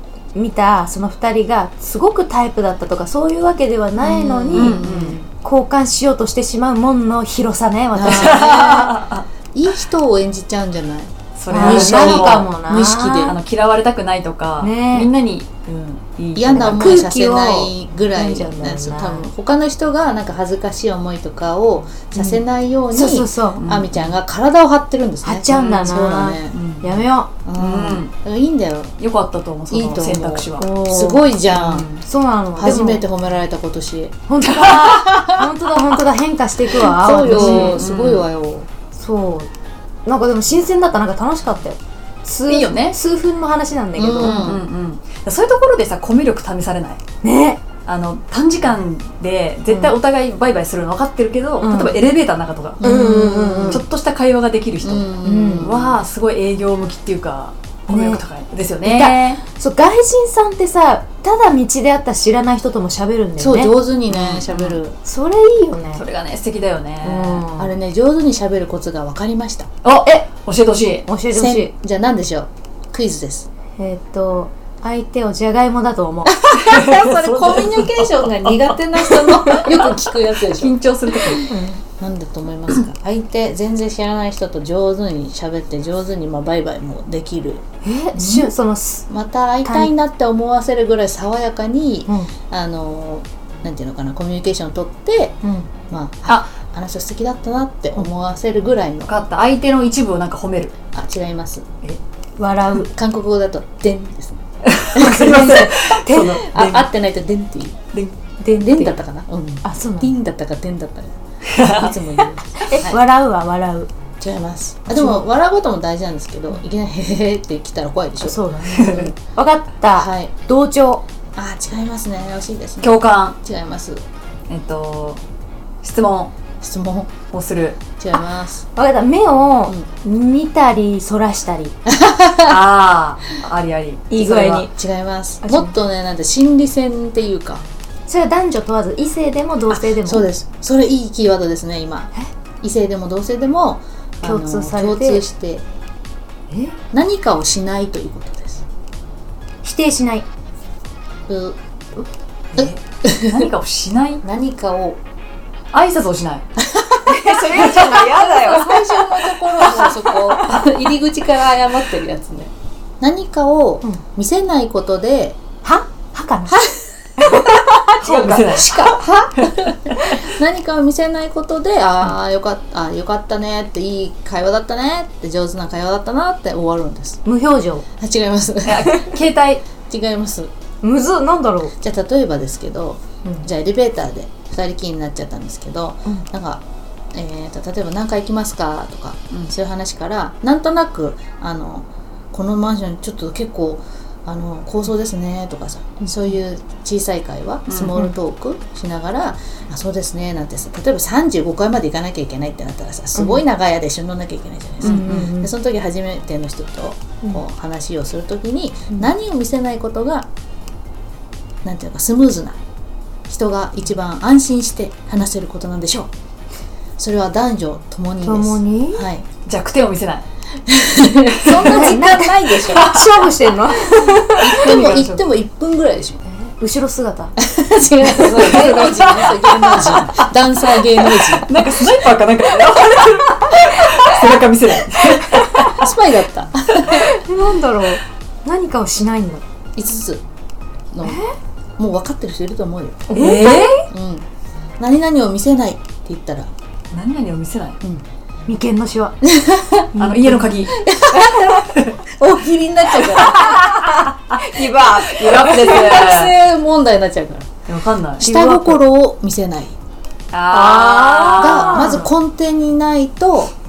見たその2人がすごくタイプだったとかそういうわけではないのに、うんうん交換しようとしてしまうもんの広さね私あーいい人を演じちゃうんじゃないそれはあ無意ー識なのかもな無意識であの嫌われたくないとか、ねみんなに、うん、いい人嫌なだ思いさせないぐらい空気をなんですなんじゃ多ない分他の人がなんか恥ずかしい思いとかをさせないように、そうそうそうあみちゃんが体を張ってるんですね張っちゃうんだなそうだねうんやめようん、んだからいいんだよよかったと思うそいいのと思う選択肢はうおーすごいじゃん、そうなの初めてでも褒められた今年本当だ本当だ本当だ変化していくわそう私よ、うんすごいわよそうなんかでも新鮮だったなんか楽しかったよ数いいよね数分の話なんだけど、ううんうんうん、そういうところでさコミュ力試されないねあの短時間で絶対お互いバイバイするの分かってるけど、うん例えばエレベーターの中とか、うんうんうんうんちょっとした会話ができる人うんはすごい営業向きっていうかコミュ力高いですよねねそう外人さんってさただ道で会った知らない人とも喋るんだそようね上手にね喋る、それいいよねそれがね素敵だよね、うん、あれね上手に喋るコツが分かりましたあえ教えてほしい教えてほしせいんじゃあ何でしょうクイズです えーっ、と相手をじゃがいもだと思うそれコミュニケーションが苦手な人の よく聞くやつでしょ緊張するときに何だと思いますか相手全然知らない人と上手に喋って上手にまあバイバイもできるえしゅそのすまた会いたいなって思わせるぐらい爽やかにうんあのなんていうのかなコミュニケーションを取ってうんまあ ああの人素敵だったなって思わせるぐらいの分かった相手の一部をなんか褒めるあ違います笑 う韓国語だと「でん」ですねすいませんてんあ合ってないと「でん」っていうでん「でん」だったかなうんあそうな「でのん」だったか「でん」だったかいつも言 うえ、笑うは笑う違いますあでも笑うことも大事なんですけどいきなり「へへへ」って来たら怖いでしょそうだ ね分かった、はい同調あ違いますね惜しいですね共感違いますえっと質問質問を する違います分かった目を見たりそらしたり、ああありありいい具合にそれは違いますあもっとねなんて心理戦っていうかそれは男女問わず異性でも同性でもそうですそれいいキーワードですね今異性でも同性でもあの共通されて共通してえ何かをしないということです否定しないうえ何かをしない何かを挨拶をしないそれちょっと嫌だ よ最初のところのそ こ入り口から謝ってるやつね何かをうん見せないことで、ははかな違うかしか何かを見せないことでああよかったあよかったねっていい会話だったねって上手な会話だったなって終わるんです無表情あ違います携帯違いますむずなんだろうじゃあ例えばですけど、うんじゃあエレベーターで2人きりになっちゃったんですけど、うんなんか、えー、と例えば何回行きますかとか、うんそういう話からなんとなくあのこのマンションちょっと結構あの高層ですねとかさ、そういう小さい会話んスモールトークしながら、あそうですねなんてさ例えば35回まで行かなきゃいけないってなったらさすごい長い間一緒に乗んなきゃいけないじゃないですか。うんうんうんでその時初めての人とこう話をする時に、何を見せないことがなんていうのかスムーズな人が一番安心して話せることなんでしょうそれは男女ともにです共にはい弱点を見せないそんな時間ないでし ょ勝負して んのでも言っても1分ぐらいでしょ後ろ姿 違うそう芸能人ねそう芸能人ダンサー芸能人なんかスナイパーかなんか背中見せない スパイだったえなんだろう何かをしないんだ5つのもう分かってる人いると思うよ、ええうん、何々を見せないって言ったら何々を見せない眉間のシワあの家の鍵大喜利になっちゃうからギブアップギブアップです学生問題になっちゃうからわかんない下心を見せないあがまず根底にないと